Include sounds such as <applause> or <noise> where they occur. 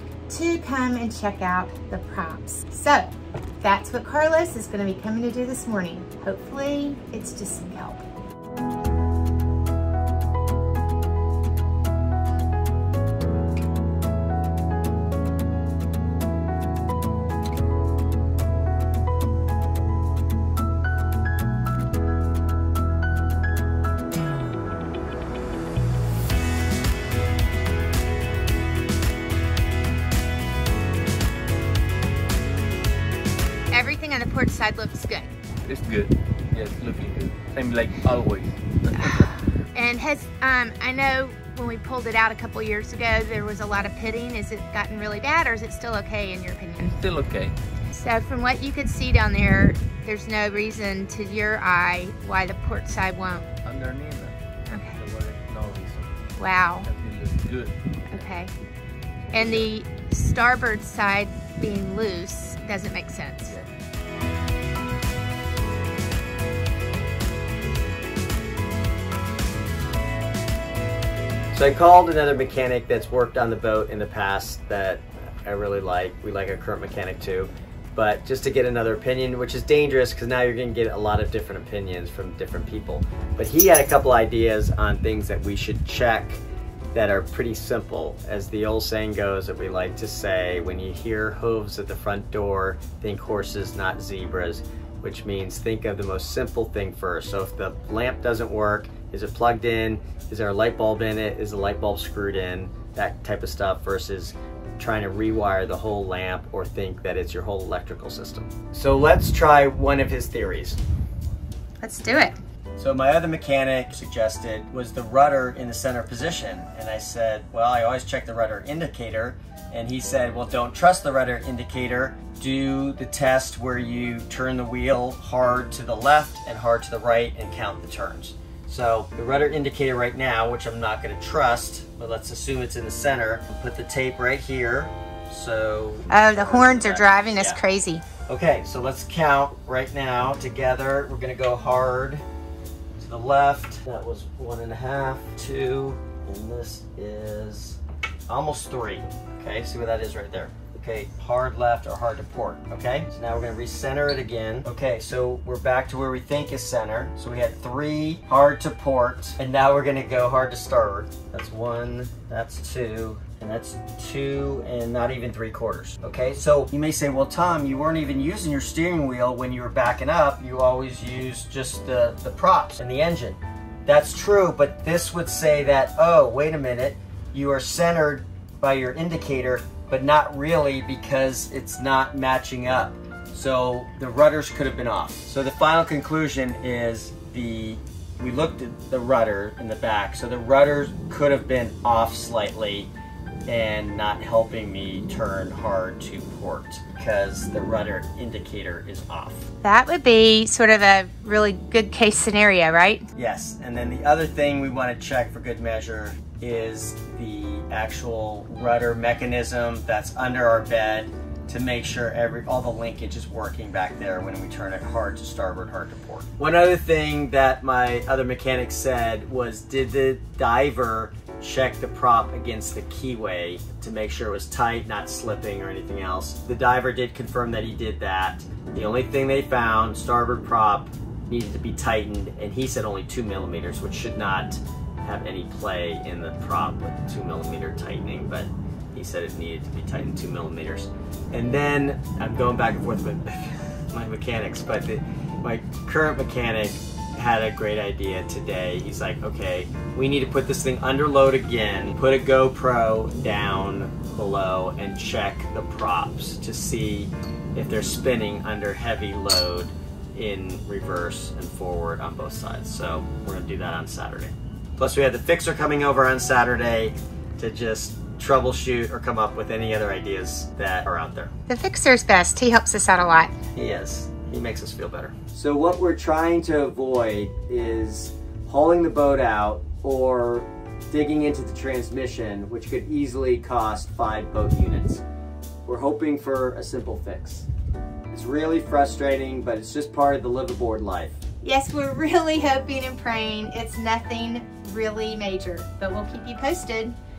to come and check out the props. So that's what Carlos is gonna be coming to do this morning. Hopefully it's just some kelp. Same like always. <sighs> and has um, I know when we pulled it out a couple years ago, there was a lot of pitting. Is it gotten really bad, or is it still okay in your opinion? It's still okay. So from what you could see down there, there's no reason to your eye why the port side won't. Underneath. It. Okay. no reason. Wow. good. Okay. And the starboard side being loose doesn't make sense. Yeah. So I called another mechanic that's worked on the boat in the past that I really like. We like our current mechanic too. But just to get another opinion, which is dangerous because now you're going to get a lot of different opinions from different people. But he had a couple ideas on things that we should check that are pretty simple. As the old saying goes that we like to say, when you hear hooves at the front door, think horses, not zebras, which means think of the most simple thing first. So if the lamp doesn't work, is it plugged in? Is there a light bulb in it? Is the light bulb screwed in? That type of stuff versus trying to rewire the whole lamp or think that it's your whole electrical system. So let's try one of his theories. Let's do it. So my other mechanic suggested was the rudder in the center position. And I said, well, I always check the rudder indicator. And he said, well, don't trust the rudder indicator. Do the test where you turn the wheel hard to the left and hard to the right and count the turns. So the rudder indicator right now, which I'm not gonna trust, but let's assume it's in the center. I'll put the tape right here. So. Oh, the horns are driving us yeah. crazy. Okay, so let's count right now together. We're gonna go hard to the left. That was one and a half, two, and this is almost three. Okay, see what that is right there. Okay, hard left or hard to port, okay? So now we're gonna recenter it again. Okay, so we're back to where we think is center. So we had three hard to port, and now we're gonna go hard to starboard. That's one, that's two, and that's two and not even three quarters, okay? So you may say, well, Tom, you weren't even using your steering wheel when you were backing up. You always use just the, the props and the engine. That's true, but this would say that, oh, wait a minute, you are centered by your indicator but not really because it's not matching up. So the rudders could have been off. So the final conclusion is the we looked at the rudder in the back. So the rudders could have been off slightly and not helping me turn hard to port because the rudder indicator is off. That would be sort of a really good case scenario, right? Yes, and then the other thing we want to check for good measure is the actual rudder mechanism that's under our bed to make sure every all the linkage is working back there when we turn it hard to starboard, hard to port. One other thing that my other mechanic said was did the diver check the prop against the keyway to make sure it was tight, not slipping or anything else. The diver did confirm that he did that. The only thing they found, starboard prop, needed to be tightened, and he said only two millimeters, which should not have any play in the prop with two millimeter tightening, but he said it needed to be tightened two millimeters. And then I'm going back and forth with <laughs> my mechanics, but the, my current mechanic had a great idea today. He's like, okay, we need to put this thing under load again, put a GoPro down below and check the props to see if they're spinning under heavy load in reverse and forward on both sides. So we're gonna do that on Saturday. Plus we had the fixer coming over on Saturday to just troubleshoot or come up with any other ideas that are out there. The fixer's best. He helps us out a lot. He is. He makes us feel better. So what we're trying to avoid is hauling the boat out or digging into the transmission, which could easily cost five boat units. We're hoping for a simple fix. It's really frustrating, but it's just part of the liveaboard life. Yes, we're really hoping and praying it's nothing really major, but we'll keep you posted.